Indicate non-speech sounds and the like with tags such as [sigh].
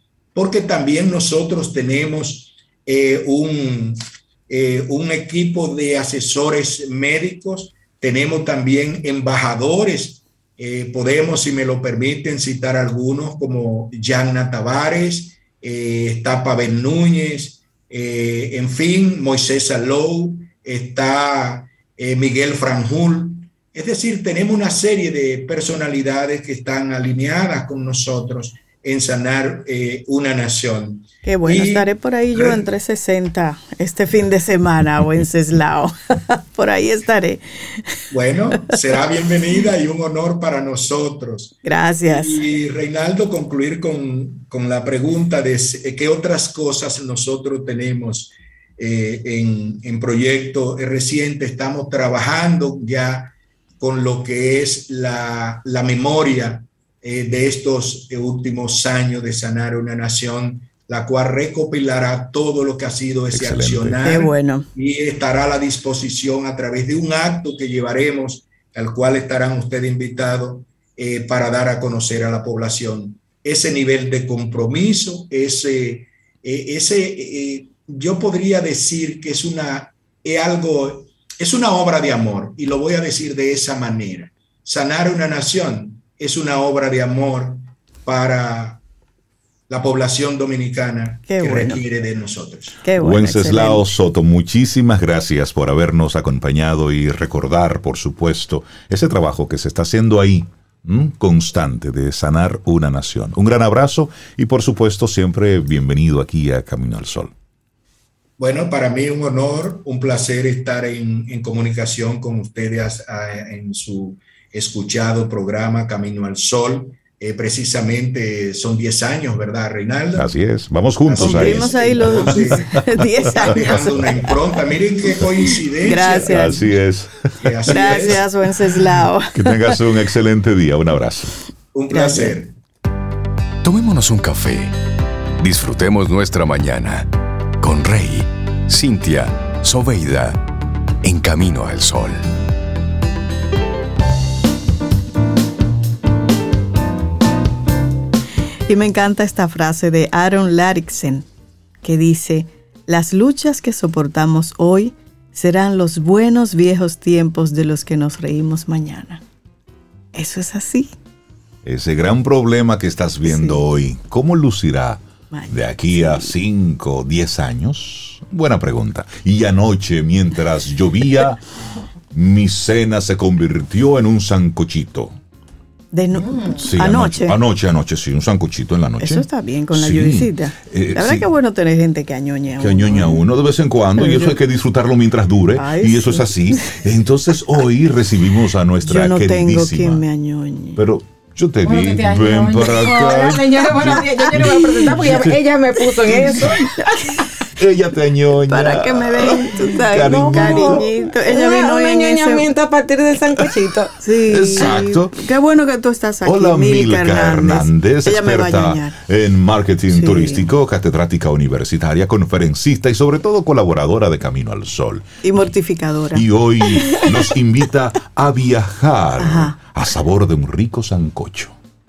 porque también nosotros tenemos eh, un, eh, un equipo de asesores médicos, tenemos también embajadores, eh, podemos, si me lo permiten, citar algunos como Yanna Tavares, eh, está Pavel Núñez, en fin, Moisés Salou, está Miguel Franjul. Es decir, tenemos una serie de personalidades que están alineadas con nosotros en sanar eh, una nación. Qué bueno, estaré por ahí yo entre 60 este fin de semana o en Ceslao. [laughs] por ahí estaré. Bueno, [laughs] será bienvenida y un honor para nosotros. Gracias. Y Reinaldo, concluir con, con la pregunta de qué otras cosas nosotros tenemos eh, en, en proyecto reciente. Estamos trabajando ya con lo que es la, la memoria eh, de estos últimos años de sanar una nación, la cual recopilará todo lo que ha sido ese accionar bueno. y estará a la disposición a través de un acto que llevaremos, al cual estarán ustedes invitados eh, para dar a conocer a la población ese nivel de compromiso, ese, eh, ese yo podría decir que es una, es algo, es una obra de amor, y lo voy a decir de esa manera. Sanar una nación es una obra de amor para la población dominicana que requiere de nosotros. Qué Wenceslao Soto, muchísimas gracias por habernos acompañado y recordar, por supuesto, ese trabajo que se está haciendo ahí, constante, de sanar una nación. Un gran abrazo y, por supuesto, siempre bienvenido aquí a Camino al Sol. Bueno, para mí un honor, un placer estar en, en comunicación con ustedes en su escuchado programa Camino al Sol. Eh, precisamente son 10 años, ¿verdad, Reinaldo? Así es, vamos juntos ahí. ahí los 10 [laughs] años. una impronta, miren qué coincidencia. Gracias. Así es. Gracias, Wenceslao. Que tengas un excelente día, un abrazo. Un placer. Tomémonos un café, disfrutemos nuestra mañana con Rey, Cintia, Soveida, en Camino al Sol. Y me encanta esta frase de Aaron Larixen que dice, las luchas que soportamos hoy serán los buenos viejos tiempos de los que nos reímos mañana. Eso es así. Ese gran problema que estás viendo hoy, ¿cómo lucirá de aquí a 5, 10 años? Buena pregunta. Y anoche, mientras llovía, mi cena se convirtió en un sancochito. De mm. anoche. anoche. Anoche, sí, un sancochito en la noche. Eso está bien con la sí. Eh, la verdad que bueno tener gente que añoña. Que añoña uno de vez en cuando y eso hay que disfrutarlo mientras dure y eso es así. Entonces hoy recibimos a nuestra yo no tengo quien me añoñe. Pero yo te vi, ven para acá. Señora, bueno, yo, yo no voy a presentar porque ella me puso en eso. Ella te añoña. Para que me den tu cariñito. cariñito. Ella vino en añoñamiento a partir del sancochito. [laughs] Sí. Exacto. Qué bueno que tú estás aquí. Hola, Milka Hernández. Ella me va a en marketing turístico, catedrática universitaria, conferencista y sobre todo colaboradora de Camino al Sol. Y mortificadora. Y hoy nos invita a viajar a sabor de un rico sancocho.